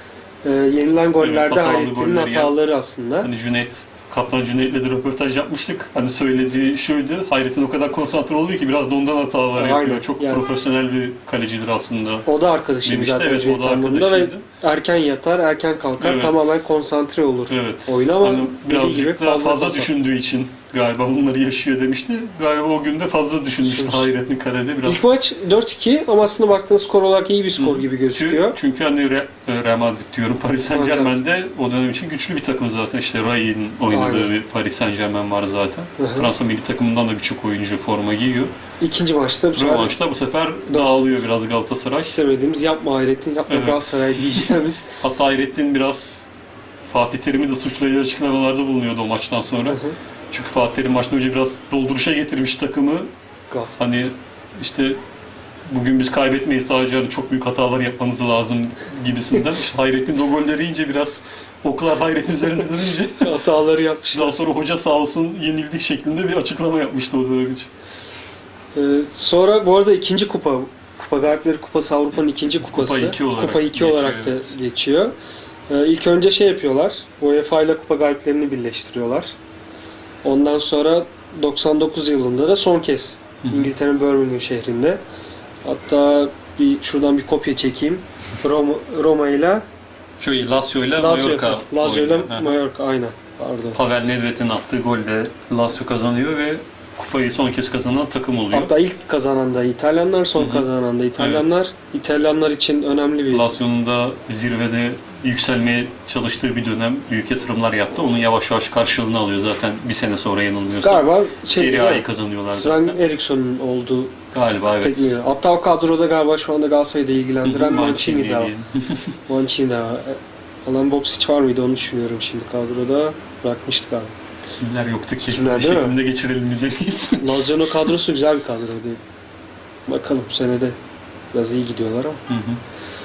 e, yenilen gollerde hatalı Hayrettin'in hataları aslında. Hani Cüneyt, Kaptan Cüneyt'le de röportaj yapmıştık. Hani söylediği şuydu, Hayrettin o kadar konsantre oluyor ki biraz da ondan hatalar Aynen, yapıyor. Çok yani. profesyonel bir kalecidir aslında. O da arkadaşıydı Demişti. zaten Evet Cüneyt o da Anlam'da ve arkadaşıydı. erken yatar, erken kalkar, Evet. tamamen konsantre olur Evet. oyuna ama hani birazcık gibi fazla, fazla, düşündüğü için galiba bunları yaşıyor demişti. Galiba o gün de fazla düşünmüştü Düşünmüş. Hayrettin kalede biraz. İlk maç 4-2 ama aslında baktığın skor olarak iyi bir skor Hı. gibi Çünkü, gözüküyor. çünkü hani Re- Real Madrid diyorum Paris Saint. Germain'de o dönem için güçlü bir takım zaten. İşte Ray'in oynadığı Aynen. bir Paris Saint Germain var zaten. Hı hı. Fransa milli takımından da birçok oyuncu forma giyiyor. İkinci maçta bu sefer Rövanşta bu sefer dağılıyor biraz Galatasaray. istemediğimiz yapma Hayrettin, yapma Evet. Galatasaray diyeceğimiz. Hatta Hayrettin biraz Fatih Terim'i de suçlayıcı açıklamalarda bulunuyordu o maçtan sonra. Hı hı. Çünkü Fatih Terim maçtan önce biraz dolduruşa getirmiş takımı. Galatasaray. Hani işte bugün biz kaybetmeyiz sadece hani çok büyük hatalar yapmanız lazım gibisinden. İşte Hayrettin o golleri yiyince biraz oklar Hayrettin üzerine dönünce Hataları yapmışlar. daha sonra hoca sağ olsun yenildik şeklinde bir açıklama yapmıştı o dönem için. Ee, sonra bu arada ikinci kupa, Kupa Galipleri Kupası Avrupa'nın ikinci kupası. iki olarak Kupa 2 geçiyor, olarak da evet. geçiyor. Ee, ilk önce şey yapıyorlar, UEFA ile Kupa Galiplerini birleştiriyorlar. Ondan sonra 99 yılında da son kez. İngiltere'nin Birmingham şehrinde. Hatta bir şuradan bir kopya çekeyim. Roma, Roma ile Şöyle Lazio ile Mallorca. Lazio ile. Mallorca aynen. Pardon. Pavel Nedved'in attığı golle Lazio kazanıyor ve kupayı son kez kazanan takım oluyor. Hatta ilk kazanan da İtalyanlar, son Hı hı. kazanan da İtalyanlar. İtalyanlar için önemli bir Lazio'nun da zirvede yükselmeye çalıştığı bir dönem büyük yatırımlar yaptı. Onun yavaş yavaş karşılığını alıyor zaten bir sene sonra yanılmıyorsam. galiba şey Serie değil A'yı mi? kazanıyorlar Sven zaten. Eriksson'un olduğu Galiba evet. tekniği. Hatta o kadroda galiba şu anda Galatasaray'da ilgilendiren Mancini de var. Mancini de var. Alan Boksic var mıydı onu düşünüyorum şimdi kadroda. Bırakmıştı galiba. Kimler yoktu ki? Kimler, değil mi? şekilde geçirelim biz en iyisi. Lazio'nun kadrosu güzel bir kadroydu. Bakalım bu senede biraz iyi gidiyorlar ama. Hı hı.